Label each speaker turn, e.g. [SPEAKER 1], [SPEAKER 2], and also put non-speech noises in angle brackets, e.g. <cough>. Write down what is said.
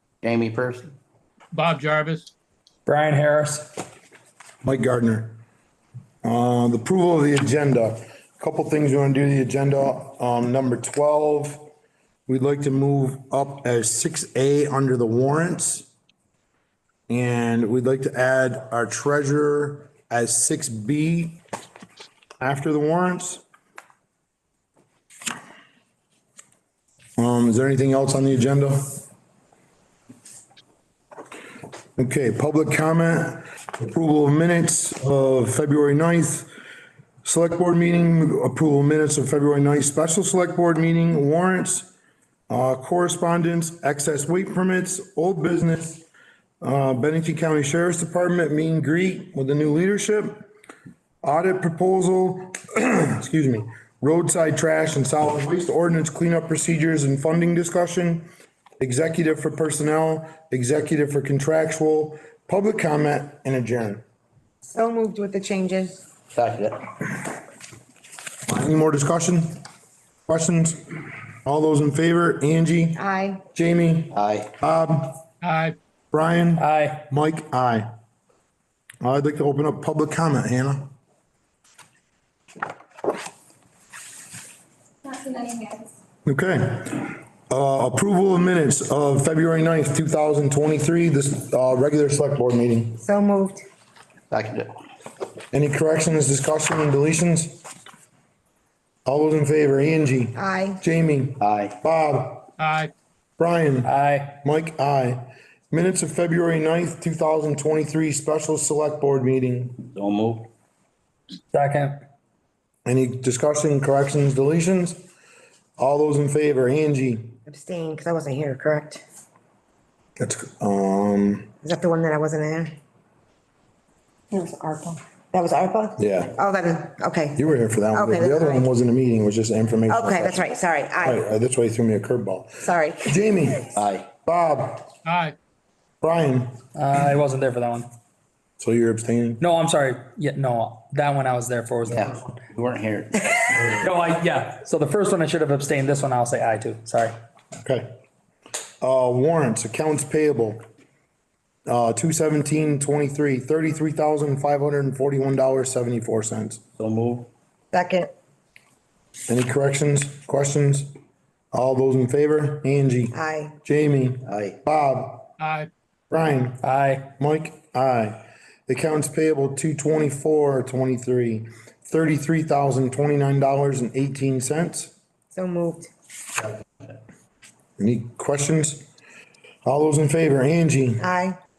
[SPEAKER 1] Jamie Person,
[SPEAKER 2] Bob Jarvis,
[SPEAKER 3] Brian Harris.
[SPEAKER 4] Mike Gardner. Uh, the approval of the agenda. Couple things we want to do to the agenda. Um, number twelve, we'd like to move up as six A under the warrants. And we'd like to add our treasurer as six B after the warrants. Um, is there anything else on the agenda? Okay, public comment, approval of minutes of February 9th, select board meeting, approval of minutes of February 9th, special select board meeting, warrants, uh, correspondence, excess weight permits, old business, uh, Bennington County Sheriff's Department meet and greet with the new leadership, audit proposal, <clears throat> excuse me, roadside trash and solid waste ordinance cleanup procedures and funding discussion, executive for personnel, executive for contractual, public comment, and adjourn.
[SPEAKER 5] so moved with the changes.
[SPEAKER 1] second it.
[SPEAKER 4] Any more discussion? Questions? All those in favor? Angie?
[SPEAKER 5] Aye.
[SPEAKER 4] Jamie?
[SPEAKER 1] Aye,
[SPEAKER 2] aye,
[SPEAKER 4] Brian?
[SPEAKER 3] Aye.
[SPEAKER 4] Mike? Aye. I'd like to open up public comment, Hannah.
[SPEAKER 6] Not too many hands.
[SPEAKER 4] Okay. Uh, approval of minutes of February 9th, two thousand twenty-three, this, uh, regular select board meeting.
[SPEAKER 5] So moved.
[SPEAKER 1] second it.
[SPEAKER 4] Any corrections, discussion, and deletions? All those in favor? Angie?
[SPEAKER 5] Aye.
[SPEAKER 4] Jamie?
[SPEAKER 1] Aye,
[SPEAKER 4] Bob?
[SPEAKER 2] aye,
[SPEAKER 4] Brian?
[SPEAKER 3] Aye.
[SPEAKER 4] Mike, aye. Minutes of February 9th, two thousand twenty-three, special select board meeting.
[SPEAKER 1] so moved.
[SPEAKER 3] Second.
[SPEAKER 4] Any discussion, corrections, deletions? All those in favor, Angie?
[SPEAKER 5] Abstain, because I wasn't here, correct?
[SPEAKER 4] That's, um,
[SPEAKER 5] Is that the one that I wasn't there? That was ARPA. That was ARPA?
[SPEAKER 4] yeah,
[SPEAKER 5] Oh, that is, okay.
[SPEAKER 4] you were here for that one. but
[SPEAKER 5] Okay,
[SPEAKER 4] The other
[SPEAKER 5] that's
[SPEAKER 4] one
[SPEAKER 5] right.
[SPEAKER 4] wasn't a meeting, it was just information.
[SPEAKER 5] Okay, that's right, sorry, aye,
[SPEAKER 4] Right, right, that's why you threw me a curveball.
[SPEAKER 5] sorry.
[SPEAKER 4] Jamie,
[SPEAKER 1] Aye,
[SPEAKER 4] Bob,
[SPEAKER 2] aye,
[SPEAKER 4] Brian,
[SPEAKER 3] I Uh, wasn't there for that one.
[SPEAKER 4] so you're abstaining?
[SPEAKER 3] No, I'm sorry. Yeah, no, that one I was there for was the
[SPEAKER 1] yeah,
[SPEAKER 3] first
[SPEAKER 1] you weren't here.
[SPEAKER 3] one. No, I, yeah. So the first one I should have abstained. This one I'll say aye to. Sorry.
[SPEAKER 4] Okay. Uh, warrants, accounts payable. Uh, two seventeen twenty-three, thirty-three thousand five hundred and forty-one dollars seventy-four cents.
[SPEAKER 1] So moved.
[SPEAKER 5] Second,
[SPEAKER 4] Any corrections, questions? All those in favor? Angie,
[SPEAKER 5] aye,
[SPEAKER 4] Jamie,
[SPEAKER 1] Aye,
[SPEAKER 4] Bob,
[SPEAKER 2] aye,
[SPEAKER 4] Brian,
[SPEAKER 3] Aye.
[SPEAKER 4] Mike, aye. Accounts payable two twenty-four twenty-three, thirty-three thousand twenty-nine dollars and eighteen cents.
[SPEAKER 5] so moved.
[SPEAKER 4] Any questions? All those in favor, Angie,
[SPEAKER 5] Aye,